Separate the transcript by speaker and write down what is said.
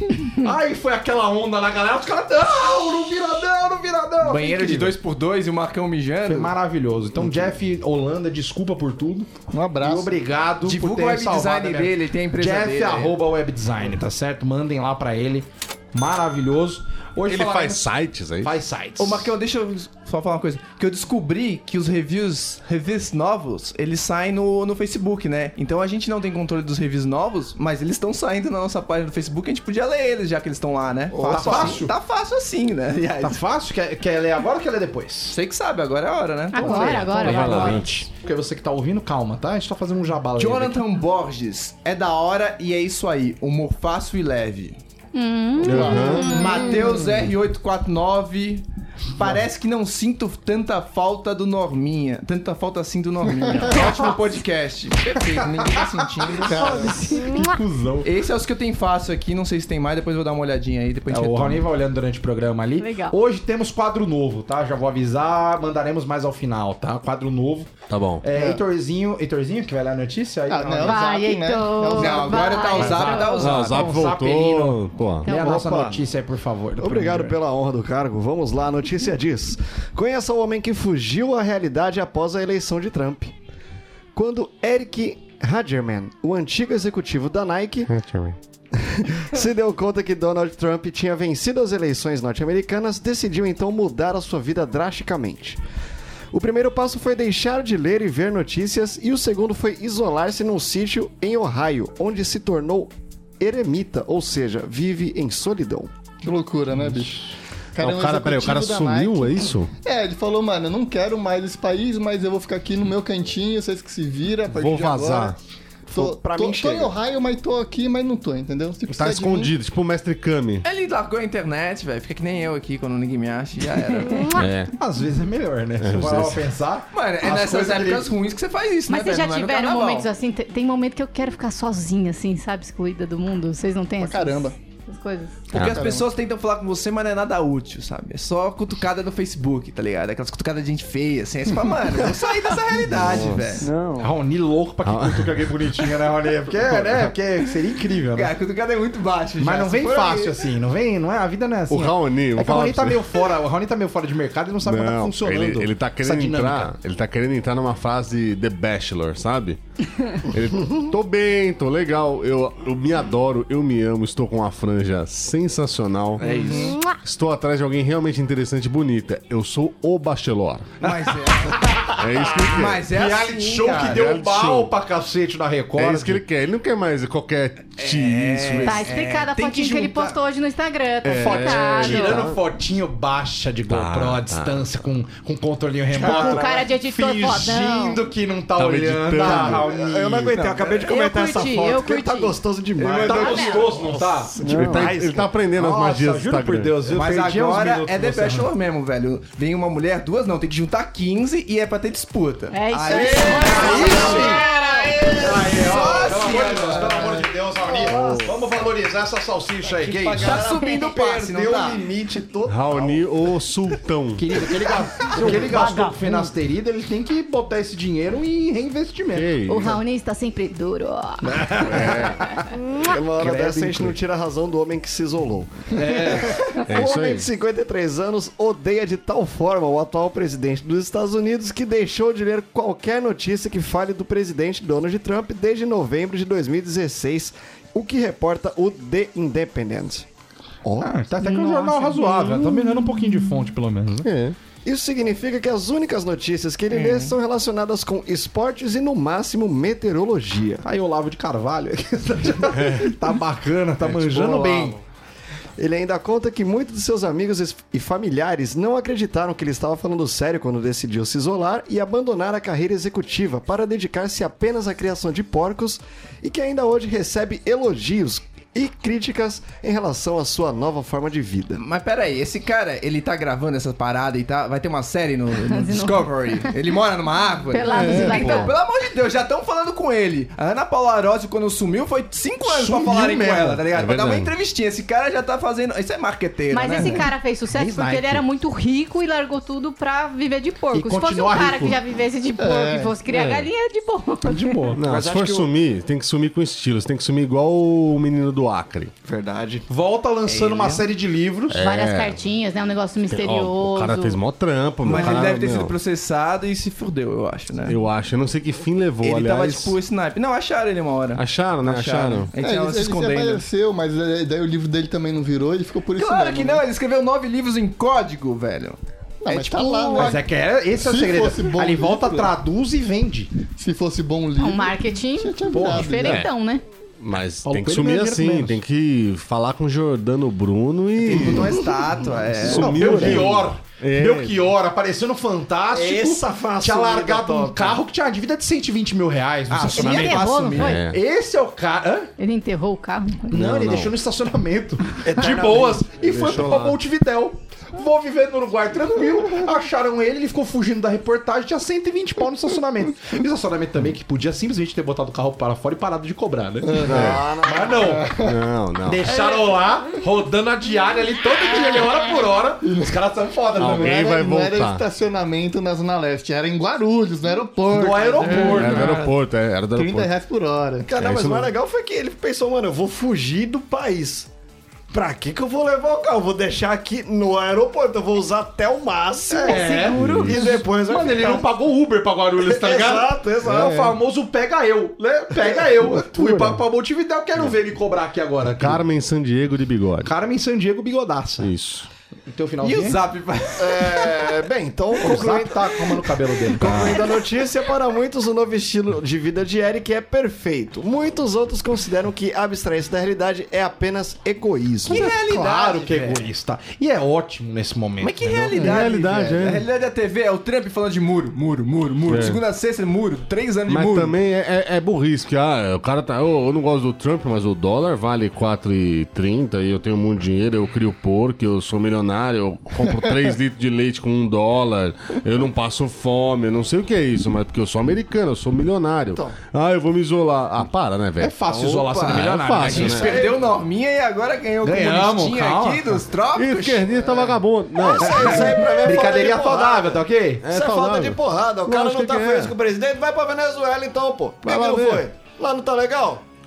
Speaker 1: Aí foi aquela onda na galera. Os caras, não, não vira não, não vira não. Foi
Speaker 2: Banheiro de
Speaker 1: incrível.
Speaker 2: 2x2 e o Marcão
Speaker 1: Foi
Speaker 2: mijando.
Speaker 1: maravilhoso. Então, Jeff Holanda, desculpa por tudo.
Speaker 3: Um
Speaker 1: E
Speaker 3: abraço.
Speaker 1: obrigado por
Speaker 2: Divulga
Speaker 1: ter
Speaker 2: o webdesign
Speaker 1: salvado a minha-
Speaker 2: dele, tem a empresa
Speaker 1: Jeff
Speaker 2: dele.
Speaker 1: arroba webdesign, tá certo? Mandem lá pra ele. Maravilhoso. Hoje
Speaker 4: Ele
Speaker 1: falaram-
Speaker 4: faz sites aí?
Speaker 1: Faz sites.
Speaker 2: Ô, Marquinhos, deixa eu só falar uma coisa. Que eu descobri que os reviews, reviews novos, eles saem no, no Facebook, né? Então a gente não tem controle dos reviews novos, mas eles estão saindo na nossa página do Facebook. A gente podia ler eles, já que eles estão lá, né?
Speaker 1: Ô, tá
Speaker 2: assim.
Speaker 1: fácil?
Speaker 2: Tá fácil assim, né? Aliás,
Speaker 1: Tá fácil? Quer, quer ler agora ou quer ler depois?
Speaker 2: Você que sabe, agora é a hora, né?
Speaker 5: Agora, agora,
Speaker 4: Vai lá,
Speaker 5: agora.
Speaker 4: gente.
Speaker 1: Porque você que tá ouvindo, calma, tá? A gente tá fazendo um jabá. livre aqui.
Speaker 2: Jonathan Borges, é da hora e é isso aí. Humor fácil e leve.
Speaker 5: Hum.
Speaker 4: Aham.
Speaker 2: Matheus R849. Parece que não sinto tanta falta do Norminha. Tanta falta assim do Norminha. Ótimo podcast. Perfeito, ninguém tá sentindo.
Speaker 1: Cusão.
Speaker 2: Esse é os que eu tenho fácil aqui, não sei se tem mais, depois eu vou dar uma olhadinha aí, depois
Speaker 1: É,
Speaker 2: a gente
Speaker 1: o
Speaker 2: retorna.
Speaker 1: Rony vai olhando durante o programa ali.
Speaker 5: Legal.
Speaker 1: Hoje temos quadro novo, tá? Já vou avisar, mandaremos mais ao final, tá? Quadro novo.
Speaker 4: Tá bom.
Speaker 1: É, Heitorzinho, Heitorzinho, que vai lá a notícia aí.
Speaker 3: Ah,
Speaker 1: ó,
Speaker 5: Vai,
Speaker 3: não. Zap, né?
Speaker 5: Heitor.
Speaker 2: Não, agora tá o
Speaker 5: vai,
Speaker 2: zap, tá o
Speaker 4: Ah, o
Speaker 2: zap.
Speaker 4: Zap
Speaker 1: um
Speaker 4: voltou.
Speaker 1: sapelino. Lê
Speaker 4: Pô.
Speaker 1: a
Speaker 6: Então,
Speaker 1: nossa
Speaker 6: opa.
Speaker 1: notícia aí, por favor. do
Speaker 6: Obrigado
Speaker 1: programa.
Speaker 6: pela honra do cargo. Vamos lá, a notícia diz: Conheça o homem que fugiu à realidade após a eleição de Trump. Quando Eric Hagerman, o antigo executivo da Nike, se deu conta que Donald Trump tinha vencido as eleições norte-americanas, decidiu então mudar a sua vida drasticamente. O primeiro passo foi deixar de ler e ver notícias, e o segundo foi isolar-se num sítio em Ohio, onde se tornou eremita, ou seja, vive em solidão.
Speaker 3: Que loucura, né, bicho?
Speaker 4: Ah,
Speaker 3: é um
Speaker 4: o cara, peraí, o cara
Speaker 3: executivo da Nike.
Speaker 4: sumiu, é isso?
Speaker 3: É, ele falou, mano, eu não quero mais esse país, mas eu vou ficar aqui no meu cantinho, vocês que se viram. a partir
Speaker 4: Vou
Speaker 3: de
Speaker 4: vazar.
Speaker 3: Agora. Tô,
Speaker 6: Pô, pra
Speaker 3: tô,
Speaker 6: mim
Speaker 3: tô
Speaker 6: chega.
Speaker 3: em Ohio, mas tô aqui, mas não tô, entendeu? Se
Speaker 4: Tá
Speaker 3: precisar de mim-
Speaker 4: escondido, tipo o mestre Kami.
Speaker 2: Ele largou a internet, velho. Fica que nem eu aqui, quando ninguém me acha, já era. velho.
Speaker 4: É.
Speaker 1: Às vezes é melhor, né? Se
Speaker 4: às
Speaker 1: você
Speaker 4: vezes.
Speaker 1: pensar.
Speaker 2: Mano, é
Speaker 1: as
Speaker 2: nessas
Speaker 1: coisas que-
Speaker 2: épocas ruins que você faz isso,
Speaker 5: Mas
Speaker 2: né,
Speaker 5: vocês já
Speaker 2: velho? Não é no
Speaker 5: tiveram
Speaker 2: carnaval.
Speaker 5: momentos assim? Te- Tem momento que eu quero ficar sozinha, assim, sabe? Excluída do mundo. Vocês não têm
Speaker 3: Pra
Speaker 5: essas,
Speaker 3: caramba.
Speaker 5: essas coisas?
Speaker 2: Porque as pessoas tentam falar com você, mas não é nada útil, sabe? É só cutucada no Facebook, tá ligado? Aquelas cutucadas de gente feia, assim. Aí você fala, mano, eu saí dessa realidade, velho.
Speaker 7: Não.
Speaker 1: Raoni Ah, louco pra que
Speaker 4: Ah.
Speaker 1: cutuca alguém bonitinha, né, Raoni? Porque, é, né? Porque seria incrível, né?
Speaker 2: Cara, cutucada é muito baixo,
Speaker 1: Mas
Speaker 2: já,
Speaker 1: não
Speaker 2: se
Speaker 1: vem
Speaker 2: for aí-
Speaker 1: fácil assim, não vem, não é? A vida não é assim.
Speaker 4: O Raoni,
Speaker 1: é
Speaker 4: vou
Speaker 1: que o
Speaker 4: falar
Speaker 1: Raoni
Speaker 4: pra
Speaker 1: tá
Speaker 4: você.
Speaker 1: meio fora, o Raoni tá meio fora de mercado, ele não sabe como tá funcionando.
Speaker 4: Ele, ele tá
Speaker 1: essa
Speaker 4: querendo
Speaker 1: dinâmica.
Speaker 4: entrar. Ele tá querendo entrar numa fase The Bachelor, sabe? Ele, tô bem, tô legal. Eu, eu me adoro, eu me amo, estou com uma franja sensacional. É isso. Estou atrás de alguém realmente interessante e bonita. Eu sou o Bachelor.
Speaker 2: Mas é,
Speaker 4: É isso que ele quer.
Speaker 2: mas é assim,
Speaker 1: Reality show
Speaker 2: cara.
Speaker 1: que deu
Speaker 4: Reality
Speaker 1: mal
Speaker 4: show.
Speaker 1: pra cacete na Record.
Speaker 4: É isso que ele quer. Ele não quer mais qualquer tiço.
Speaker 5: Tá explicada a
Speaker 2: tem
Speaker 5: fotinho
Speaker 2: que
Speaker 5: que, ele
Speaker 2: juntar.
Speaker 5: postou hoje no Instagram. Tá
Speaker 1: Tirando
Speaker 5: explicado.
Speaker 1: fotinho baixa de
Speaker 4: Tá,
Speaker 1: GoPro à distância, com, Tipo, com controlinho remoto.
Speaker 5: Com cara de editor
Speaker 1: Fingindo
Speaker 5: fodão.
Speaker 1: que não tá
Speaker 4: Tava
Speaker 1: olhando.
Speaker 4: editando.
Speaker 1: Ah, Raoni.
Speaker 6: Eu não aguentei, eu acabei de comentar
Speaker 5: eu curti,
Speaker 6: essa foto.
Speaker 5: eu
Speaker 6: porque ele tá
Speaker 5: curti.
Speaker 6: gostoso demais.
Speaker 1: Tá
Speaker 6: Tá-
Speaker 1: gostoso, não tá?
Speaker 4: Ele, tá, ele tá aprendendo as magias do
Speaker 1: juro por
Speaker 4: Instagram.
Speaker 1: Deus, eu
Speaker 2: Mas
Speaker 1: perdi uns
Speaker 2: agora
Speaker 1: minutos
Speaker 2: é
Speaker 1: com
Speaker 2: The
Speaker 1: você, né?
Speaker 2: Bachelor mesmo, velho. Vem uma mulher, duas não, tem que juntar 15 e é pra ter disputa.
Speaker 5: É isso
Speaker 2: Aí-
Speaker 5: aí.
Speaker 1: Aí, assim, ó,
Speaker 2: Nossa,
Speaker 1: pelo amor de Deus,
Speaker 2: senhora.
Speaker 1: pelo amor de Deus, Raoni. Vamos valorizar essa salsicha aí, que é isso?
Speaker 2: Tá subindo o passe, não
Speaker 1: Perdeu
Speaker 2: tá?
Speaker 1: o limite total.
Speaker 4: Raoni, o sultão.
Speaker 1: Querido, aquele gasto, se ele gastou com finasterida, ele tem que botar esse dinheiro em reinvestimento.
Speaker 4: Ei,
Speaker 5: O Raoni está sempre duro. ó.
Speaker 6: Uma hora
Speaker 1: Credo,
Speaker 6: dessa a gente
Speaker 1: incrível.
Speaker 6: não tira a razão do homem que se isolou.
Speaker 4: é
Speaker 6: o
Speaker 4: isso
Speaker 6: homem
Speaker 4: aí.
Speaker 6: de 53 anos odeia de tal forma o atual presidente dos Estados Unidos que deixou de ler qualquer notícia que fale do presidente Donald Trump desde novembro de 2016, o que reporta o The Independent. Ó.
Speaker 1: Tá até que é um jornal razoável. Tá melhorando um pouquinho de fonte, pelo menos. Né?
Speaker 4: É.
Speaker 6: Isso significa que as únicas notícias que ele lê são relacionadas com esportes e, no máximo, meteorologia.
Speaker 1: Aí o Lavo de Carvalho. tá bacana,
Speaker 6: É, tipo,
Speaker 1: tá manjando
Speaker 6: Olavo.
Speaker 1: bem.
Speaker 6: Ele ainda conta que muitos de seus amigos es- e familiares não acreditaram que ele estava falando sério quando decidiu se isolar e abandonar a carreira executiva para dedicar-se apenas à criação de porcos e que ainda hoje recebe elogios e críticas em relação à sua nova forma de vida.
Speaker 2: Mas peraí, esse cara, ele tá gravando essa parada e tá. Vai ter uma série no, no Discovery. Ele mora numa árvore.
Speaker 5: Pelados e
Speaker 2: É. Então,
Speaker 5: largados.
Speaker 2: pelo amor de Deus, já estão falando com ele. A Ana Paula Arósio, quando sumiu, foi cinco anos pra falarem
Speaker 1: mesmo.
Speaker 2: com ela, tá ligado?
Speaker 4: É
Speaker 2: pra dar uma
Speaker 4: verdade.
Speaker 2: entrevistinha. Esse cara já tá fazendo. Isso é marqueteiro.
Speaker 5: Mas
Speaker 2: né,
Speaker 5: esse
Speaker 2: velho?
Speaker 5: cara fez sucesso
Speaker 1: Nem
Speaker 5: porque
Speaker 1: like.
Speaker 5: ele era muito rico e largou tudo pra viver de porco.
Speaker 1: E
Speaker 5: Se fosse um
Speaker 1: continua
Speaker 5: cara
Speaker 1: rico.
Speaker 5: que já vivesse de porco e fosse criar galinha, é de boa.
Speaker 1: De boa.
Speaker 4: Não,
Speaker 6: Mas
Speaker 4: se
Speaker 6: acho
Speaker 4: for
Speaker 6: que o-
Speaker 4: sumir, tem que sumir com estilo. Você tem que sumir igual o menino do do Acre.
Speaker 3: Verdade.
Speaker 1: Volta lançando uma série de livros.
Speaker 5: Várias cartinhas, né? Um negócio misterioso.
Speaker 4: É. Ó, o cara fez mó trampo,
Speaker 2: Mas
Speaker 4: cara,
Speaker 2: ele deve ter
Speaker 4: meu,
Speaker 2: sido processado e se fudeu, eu acho, né?
Speaker 4: Eu acho, eu não sei que fim levou,
Speaker 2: ele
Speaker 4: aliás.
Speaker 2: tava tipo snipe. Não, acharam ele uma hora.
Speaker 4: Acharam, né? Acharam.
Speaker 2: Ele
Speaker 3: É,
Speaker 2: tava se
Speaker 3: ele, ele se
Speaker 4: né?
Speaker 2: escondendo.
Speaker 3: apareceu, mas é, daí o livro dele também não virou, ele ficou por isso
Speaker 2: Claro
Speaker 3: mesmo,
Speaker 2: que
Speaker 3: né?
Speaker 2: não, ele escreveu nove livros em código, velho.
Speaker 3: Não,
Speaker 2: É
Speaker 3: mas
Speaker 2: tipo
Speaker 3: tá lá, né?
Speaker 1: Mas é que é, esse é o
Speaker 3: Se fosse
Speaker 1: segredo.
Speaker 3: bom
Speaker 1: Ali volta,
Speaker 3: livro.
Speaker 1: traduz e vende.
Speaker 3: Se fosse bom
Speaker 5: É
Speaker 3: livro...
Speaker 5: um marketing
Speaker 3: tinha- tinha
Speaker 5: Porra,
Speaker 3: virado,
Speaker 5: diferentão, né?
Speaker 4: Mas
Speaker 1: Paulo
Speaker 4: tem que
Speaker 1: Coelho
Speaker 4: sumir
Speaker 1: ganha dinheiro
Speaker 4: assim,
Speaker 1: menos.
Speaker 4: tem que falar com o Jordano Bruno
Speaker 2: Ele botou
Speaker 4: e.
Speaker 2: uma estátua, é.
Speaker 4: Sumiu,
Speaker 1: Meu
Speaker 4: né?
Speaker 1: Belchior.
Speaker 4: É.
Speaker 1: Belchior apareceu no Fantástico.
Speaker 2: Essa foi a
Speaker 1: tinha
Speaker 2: sumida
Speaker 1: largado um
Speaker 2: top.
Speaker 1: carro que tinha uma dívida de 120 mil reais no
Speaker 2: Ah,
Speaker 5: Ele
Speaker 2: Também
Speaker 1: estacionamento.
Speaker 5: enterrou, não
Speaker 2: assumi,
Speaker 5: foi?
Speaker 4: é.
Speaker 1: Esse é o cara. Hã?
Speaker 5: Ele enterrou o carro. não foi?
Speaker 1: Não, ele
Speaker 4: não.
Speaker 1: deixou no estacionamento. De boas. E foi
Speaker 4: deixou
Speaker 1: pra
Speaker 4: lá.
Speaker 1: Montevidéu. Vou viver no Uruguai tranquilo. Acharam ele, ele ficou fugindo da reportagem, tinha 120 pau no estacionamento. E estacionamento também que podia simplesmente ter botado o carro para fora e parado de cobrar, né? Mas não.
Speaker 4: Não, não.
Speaker 1: Deixaram lá, rodando a diária ali todo dia, ali, hora por hora. Os caras são foda né?
Speaker 3: Não
Speaker 4: Alguém
Speaker 1: também.
Speaker 3: era,
Speaker 4: vai
Speaker 3: não era
Speaker 4: voltar.
Speaker 3: estacionamento na Zona Leste, era em Guarulhos, no aeroporto.
Speaker 1: Do aeroporto.
Speaker 4: Era do aeroporto, é, era do
Speaker 3: 30
Speaker 4: aeroporto.
Speaker 3: reais por hora.
Speaker 6: Cara,
Speaker 4: É
Speaker 6: mas
Speaker 4: isso
Speaker 6: o mais
Speaker 4: mesmo.
Speaker 6: legal foi que ele pensou, mano, eu vou fugir do país. Pra que que eu vou levar o carro? Eu Vou deixar aqui no aeroporto, eu vou usar até o máximo.
Speaker 1: É.
Speaker 6: seguro. E depois vai
Speaker 1: Mano, ele
Speaker 6: ficar- um
Speaker 1: não pagou Uber pra Guarulhos, tá ligado?
Speaker 6: Exato,
Speaker 1: É o
Speaker 6: exato.
Speaker 1: famoso pega eu, né? Pega eu. Fui pra, pra Montevidéu, quero ver me cobrar aqui agora.
Speaker 4: Carmen San Diego de bigode.
Speaker 1: Carmen San Diego bigodaça.
Speaker 4: Isso.
Speaker 1: O teu final
Speaker 2: E o zap?
Speaker 6: É, bem, então concluindo,
Speaker 1: tá arrumando o cabelo dele.
Speaker 6: concluindo a notícia, para muitos o novo estilo de vida de Eric é perfeito. Muitos outros consideram que abstrair-se da realidade é apenas egoísmo.
Speaker 1: Que realidade, claro que é
Speaker 2: velho.
Speaker 1: egoísta. E é ótimo nesse momento.
Speaker 2: Mas que
Speaker 1: entendeu?
Speaker 2: realidade,
Speaker 4: Realidade,
Speaker 2: velho.
Speaker 4: é.
Speaker 2: A realidade da TV é o Trump falando de muro, muro, muro, muro.
Speaker 4: É.
Speaker 2: Segunda a sexta, muro. Três anos
Speaker 4: Mas
Speaker 2: de muro.
Speaker 4: também é, é, é burrice, que ah, o cara tá. Eu, eu não gosto do Trump, mas o dólar vale 4,30 e eu tenho muito dinheiro, eu crio porco, eu sou milionário, eu compro 3 litros de leite com um dólar, eu não passo fome, eu não sei o que é isso, mas porque eu sou americano, eu sou milionário. Ah, eu vou me isolar. Ah, para, né, velho?
Speaker 1: É fácil isolar sendo
Speaker 4: Opa, é
Speaker 1: milionário.
Speaker 4: fácil,
Speaker 1: né?
Speaker 2: A
Speaker 1: gente?
Speaker 2: gente
Speaker 4: né?
Speaker 2: perdeu norminha e agora ganhou o
Speaker 1: Ganhamos,
Speaker 2: comunistinha
Speaker 1: calma,
Speaker 2: aqui
Speaker 1: calma.
Speaker 2: dos trópicos.
Speaker 4: Esquerdista tá vagabundo. Não.
Speaker 6: Isso aí pra mim é
Speaker 1: Brincadeirinha
Speaker 6: falta de
Speaker 1: saudável, tá ok?
Speaker 6: Isso é falta de porrada. O cara
Speaker 4: Lógico
Speaker 6: não tá
Speaker 4: que é.
Speaker 6: feliz com o presidente, vai pra Venezuela então, pô. Por
Speaker 4: Vai
Speaker 6: que, que
Speaker 4: lá
Speaker 6: não
Speaker 4: ver.
Speaker 6: foi? Lá não tá legal?